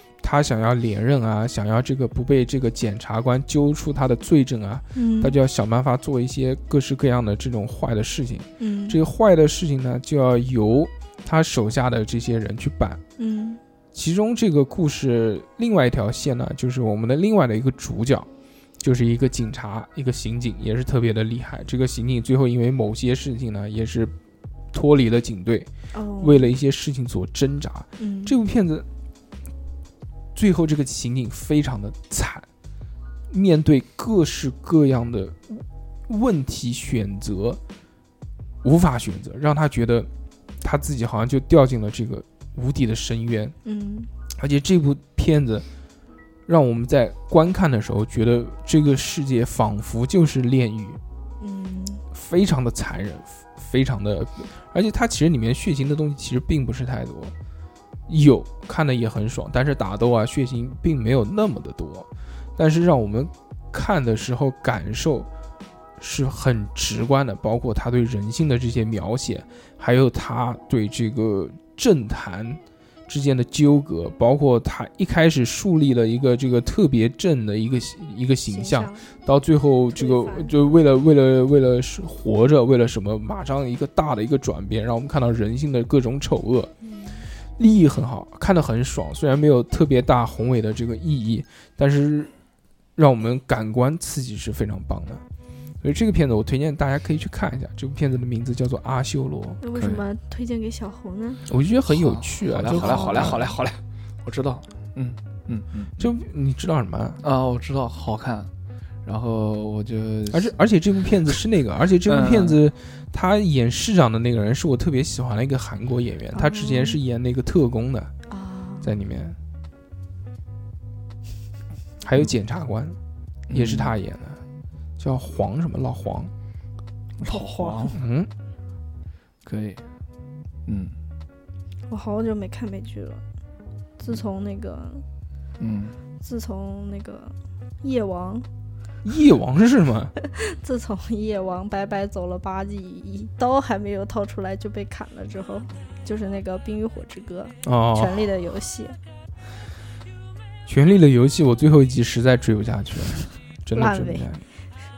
他想要连任啊，想要这个不被这个检察官揪出他的罪证啊，嗯他就要想办法做一些各式各样的这种坏的事情。嗯这些坏的事情呢，就要由他手下的这些人去办。嗯其中这个故事另外一条线呢，就是我们的另外的一个主角，就是一个警察，一个刑警，也是特别的厉害。这个刑警最后因为某些事情呢，也是脱离了警队，哦为了一些事情所挣扎。嗯这部片子最后这个情景非常的惨，面对各式各样的问题选择，无法选择，让他觉得他自己好像就掉进了这个无底的深渊。嗯而且这部片子让我们在观看的时候觉得这个世界仿佛就是炼狱，嗯非常的残忍，非常的，而且它其实里面血腥的东西其实并不是太多，有看的也很爽，但是打斗啊血腥并没有那么的多，但是让我们看的时候感受是很直观的，包括他对人性的这些描写，还有他对这个政坛之间的纠葛，包括他一开始树立了一个这个特别正的一个一个形象，到最后这个推翻就为了为了为了是活着，为了什么，马上一个大的一个转变，让我们看到人性的各种丑恶。嗯利益很好，看得很爽，虽然没有特别大宏伟的这个意义，但是让我们感官刺激是非常棒的。所以这个片子我推荐大家可以去看一下，这部片子的名字叫做《阿修罗》，那为可以什么推荐给小红呢？我就觉得很有趣啊。好嘞，就好嘞，好嘞，好嘞，好嘞，我知道，嗯嗯嗯，就你知道什么啊？啊，我知道，好看。然后我就，而且而且这部片子是那 个，而且这部片嗯子他演市长的那个人是我特别喜欢的一个韩国演嗯员，他之前是演那个特工的，啊，在里面，还有检察官嗯也是他演的，叫黄什么老黄，老黄，嗯，可以，嗯我好久没看美剧了，自从那个嗯，自从那个夜王， 夜王是什么？自从夜王白白走了八季，一刀还没有掏出来就被砍了之后，就是那个《冰与火之歌》哦，权力的游戏》 《权力的游戏》我最后一集实在追不下 去了，真的烂追不尾下去。